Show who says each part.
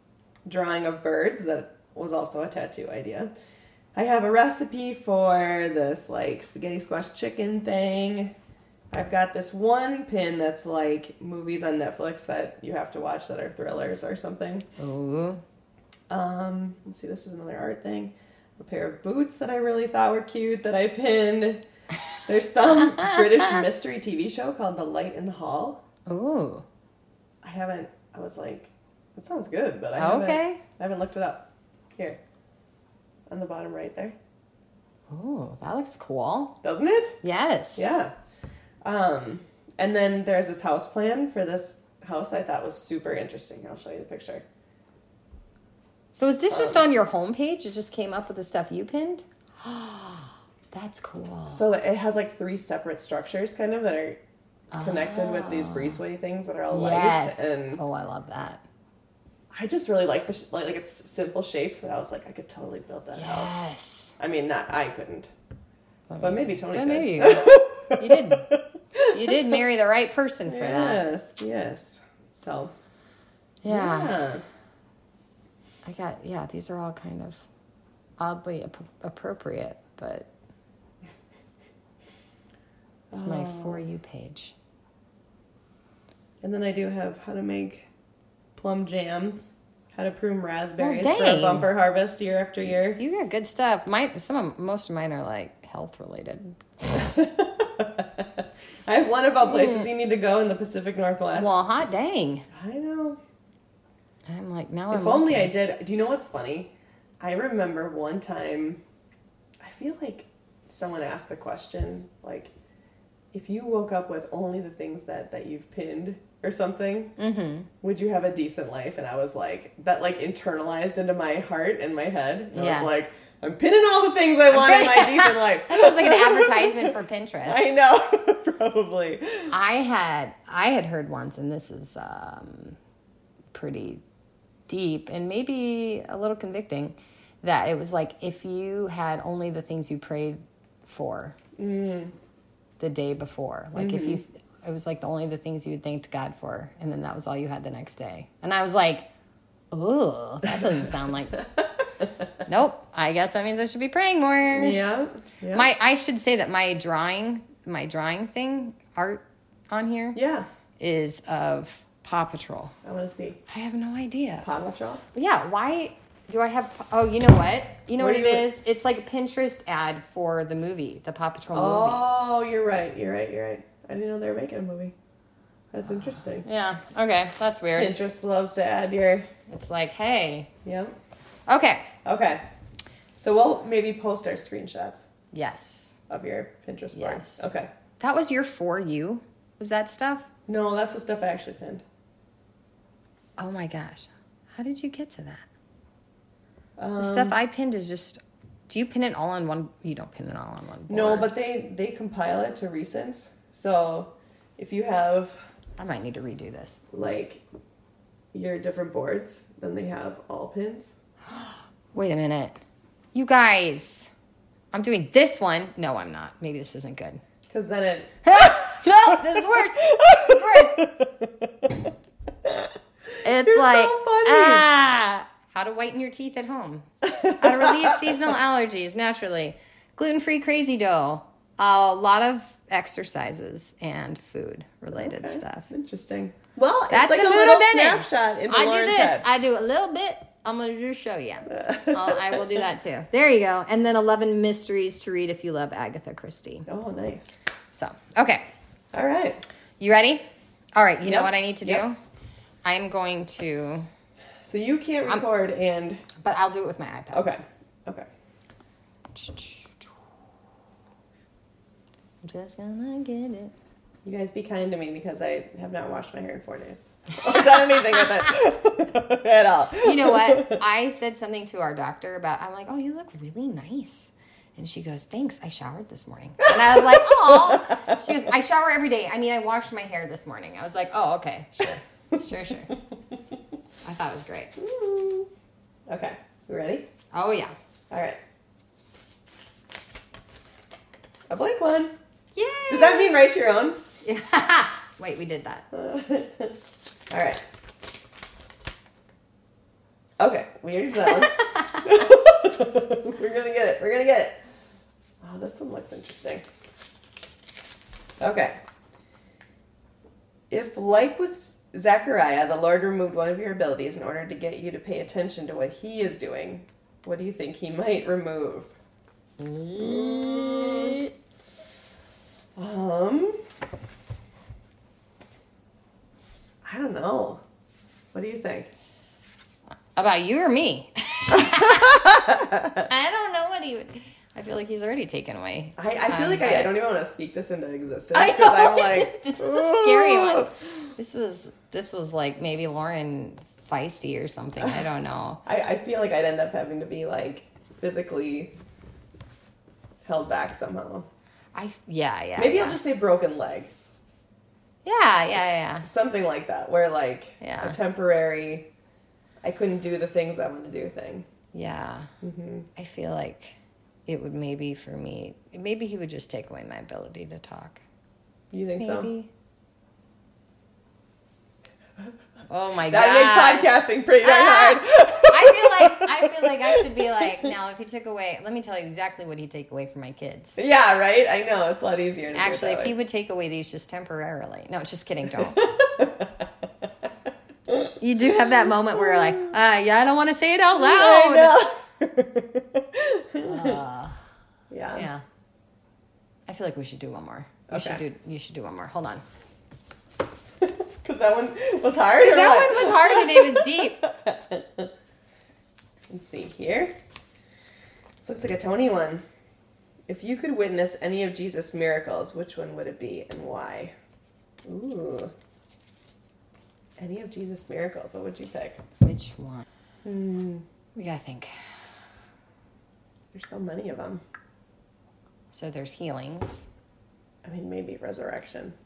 Speaker 1: drawing of birds that was also a tattoo idea. I have a recipe for this like spaghetti squash chicken thing. I've got this one pin that's like movies on Netflix that you have to watch that are thrillers or something.
Speaker 2: Ooh.
Speaker 1: Um, let's see, this is another art thing. A pair of boots that I really thought were cute that I pinned. There's some British mystery TV show called The Light in the Hall.
Speaker 2: Ooh.
Speaker 1: I haven't. I was like, that sounds good, but I haven't.
Speaker 2: Okay.
Speaker 1: I haven't looked it up. Here, on the bottom right there,
Speaker 2: Ooh, that looks cool.
Speaker 1: doesn't it?
Speaker 2: Yes.
Speaker 1: Yeah. Um, and then there's this house plan for this house I thought was super interesting. I'll show you the picture.
Speaker 2: So is this just on your homepage? It just came up with the stuff you pinned? That's cool.
Speaker 1: So it has like three separate structures, kind of that are connected with these breezeway things that are all
Speaker 2: Ah. Yes.
Speaker 1: light. And
Speaker 2: oh, I love that.
Speaker 1: I just really like the sh- like, like it's simple shapes, but I was like, I could totally build that house.
Speaker 2: Yes.
Speaker 1: I mean, not I couldn't, but maybe Tony
Speaker 2: But
Speaker 1: could.
Speaker 2: maybe you, you did. You did marry the right person for that.
Speaker 1: Yes, yes. So
Speaker 2: Yeah. I got yeah, these are all kind of oddly ap- appropriate, but it's my for you page.
Speaker 1: And then I do have how to make plum jam, how to prune raspberries
Speaker 2: Well,
Speaker 1: for a
Speaker 2: dang.
Speaker 1: bumper harvest year after year.
Speaker 2: You got good stuff. Mine, some of most of mine are like health related.
Speaker 1: I have one about places you need to go in the Pacific Northwest.
Speaker 2: Well, hot dang!
Speaker 1: I know.
Speaker 2: I'm like now
Speaker 1: If
Speaker 2: I'm
Speaker 1: only I did. Do you know what's funny? I remember one time, I feel like someone asked the question, like, if you woke up with only the things that, that you've pinned or something,
Speaker 2: Mm-hmm.
Speaker 1: would you have a decent life? And I was like, that like internalized into my heart and my head. And I
Speaker 2: Yes.
Speaker 1: was like, I'm pinning all the things I want in my decent life.
Speaker 2: That sounds like an advertisement for Pinterest.
Speaker 1: I know, probably.
Speaker 2: I had I had heard once, and this is um, pretty deep and maybe a little convicting, that it was like if you had only the things you prayed for the day before, like if you, th- it was like the only the things you thanked God for, and then that was all you had the next day. And I was like, oh, that doesn't sound like. Nope. I guess that means I should be praying more.
Speaker 1: Yeah. Yeah.
Speaker 2: My I should say that my drawing, my drawing thing, art on here is
Speaker 1: yeah.
Speaker 2: of Paw Patrol.
Speaker 1: I want to see
Speaker 2: I have no idea.
Speaker 1: Paw Patrol.
Speaker 2: Yeah, why do I have Oh, you know what? You know
Speaker 1: What
Speaker 2: what,
Speaker 1: do
Speaker 2: it
Speaker 1: you-
Speaker 2: is? It's like a Pinterest ad for the movie, the Paw Patrol movie.
Speaker 1: Oh, you're right. You're right. You're right. I didn't know they were making a movie. That's interesting.
Speaker 2: Yeah. Okay, that's weird.
Speaker 1: Pinterest loves to add your.
Speaker 2: It's like, "Hey,
Speaker 1: Yep.
Speaker 2: okay.
Speaker 1: Okay. So we'll maybe post our screenshots
Speaker 2: Yes.
Speaker 1: of your Pinterest boards.
Speaker 2: Yes.
Speaker 1: Okay.
Speaker 2: That was your for you. Was that stuff?
Speaker 1: No, that's the stuff I actually pinned.
Speaker 2: Oh my gosh. How did you get to that?
Speaker 1: Um,
Speaker 2: The stuff I pinned is just do you pin it all on one? You don't pin it all on one.
Speaker 1: no,
Speaker 2: board.
Speaker 1: but they they compile it to recents. So if you have
Speaker 2: I might need to redo this.
Speaker 1: like your different boards, then they have all pins.
Speaker 2: Wait a minute. You guys, I'm doing this one. No, I'm not. Maybe this isn't good.
Speaker 1: Because then it
Speaker 2: no, this is worse. It's worse. It's
Speaker 1: You're so
Speaker 2: like
Speaker 1: funny.
Speaker 2: ah, how to whiten your teeth at home, how to relieve seasonal allergies naturally, gluten-free crazy dough, a lot of exercises and food related
Speaker 1: Okay,
Speaker 2: stuff.
Speaker 1: Interesting. Well, it's
Speaker 2: That's
Speaker 1: like a
Speaker 2: a
Speaker 1: little
Speaker 2: minute.
Speaker 1: snapshot into
Speaker 2: I
Speaker 1: Lauren's
Speaker 2: do this.
Speaker 1: head.
Speaker 2: I do a little bit. I'm gonna just show you. I'll, I will do that too. There you go. And then 11 mysteries to read if you love Agatha Christie.
Speaker 1: Oh, nice.
Speaker 2: So okay,
Speaker 1: All right.
Speaker 2: you ready? All right. You know
Speaker 1: Yep.
Speaker 2: what I need to do?
Speaker 1: Yep.
Speaker 2: I'm going to,
Speaker 1: So you can't record and
Speaker 2: but I'll do it with my iPad.
Speaker 1: okay, okay.
Speaker 2: I'm just gonna get it.
Speaker 1: You guys be kind to me because I have not washed my hair in four days. Or done anything with it at all.
Speaker 2: You know what? I said something to our doctor about, I'm like, oh, you look really nice. And she goes, thanks, I showered this morning. And I was like, oh. She goes, I shower every day. I mean, I washed my hair this morning. I was like, oh, okay, sure, sure, sure. I thought it was great.
Speaker 1: Mm. Okay, you ready?
Speaker 2: Oh, yeah.
Speaker 1: All right. A blank one.
Speaker 2: Yay!
Speaker 1: Does that mean write your own?
Speaker 2: Wait, we did that.
Speaker 1: all right. Okay, we already did that one. We're gonna get it. We're gonna get it. Oh, this one looks interesting. Okay. If, like with Zechariah, the Lord removed one of your abilities in order to get you to pay attention to what he is doing, what do you think he might remove? Um, I don't know. What do you think?
Speaker 2: About you or me? I don't know what he would. I feel like he's already taken away.
Speaker 1: I, I feel
Speaker 2: Um,
Speaker 1: like
Speaker 2: but-
Speaker 1: I, I don't even want to speak this into existence
Speaker 2: I
Speaker 1: because
Speaker 2: know.
Speaker 1: I'm like,
Speaker 2: this is a scary one.
Speaker 1: "Ugh."
Speaker 2: This was this was like maybe Lauren feisty or something. I don't know.
Speaker 1: I, I feel like I'd end up having to be like physically held back somehow.
Speaker 2: I yeah yeah.
Speaker 1: Maybe
Speaker 2: yeah.
Speaker 1: I'll just say broken leg,
Speaker 2: yeah yeah yeah.
Speaker 1: something like that, where like
Speaker 2: Yeah.
Speaker 1: a temporary, I couldn't do the things I want to do thing.
Speaker 2: Yeah.
Speaker 1: Mm-hmm.
Speaker 2: I feel like it would maybe for me. Maybe he would just take away my ability to talk.
Speaker 1: You think so?
Speaker 2: Maybe. Oh my god.
Speaker 1: That made podcasting pretty darn
Speaker 2: Ah!
Speaker 1: hard.
Speaker 2: I feel like I feel like I should be like now. If he took away, let me tell you exactly what he'd take away from my kids.
Speaker 1: Yeah, right. I know it's a lot easier. To do it
Speaker 2: Actually,
Speaker 1: that
Speaker 2: if he
Speaker 1: way.
Speaker 2: would take away these just temporarily, no, just kidding. Don't. you do have that moment where you're like, uh, yeah, I don't want to say it out loud.
Speaker 1: I know.
Speaker 2: Uh,
Speaker 1: yeah.
Speaker 2: yeah. I feel like we should do one more. You should
Speaker 1: Okay.
Speaker 2: do. You should do one more. Hold on.
Speaker 1: Because that one was hard. or
Speaker 2: That
Speaker 1: what?
Speaker 2: one was hard and it was deep.
Speaker 1: Let's see here. This looks like a Tony one. If you could witness any of Jesus' miracles, which one would it be and why? Ooh. Any of Jesus' miracles, what would you pick?
Speaker 2: Which one? We gotta think.
Speaker 1: There's so many of them.
Speaker 2: So there's healings.
Speaker 1: I mean, maybe resurrection.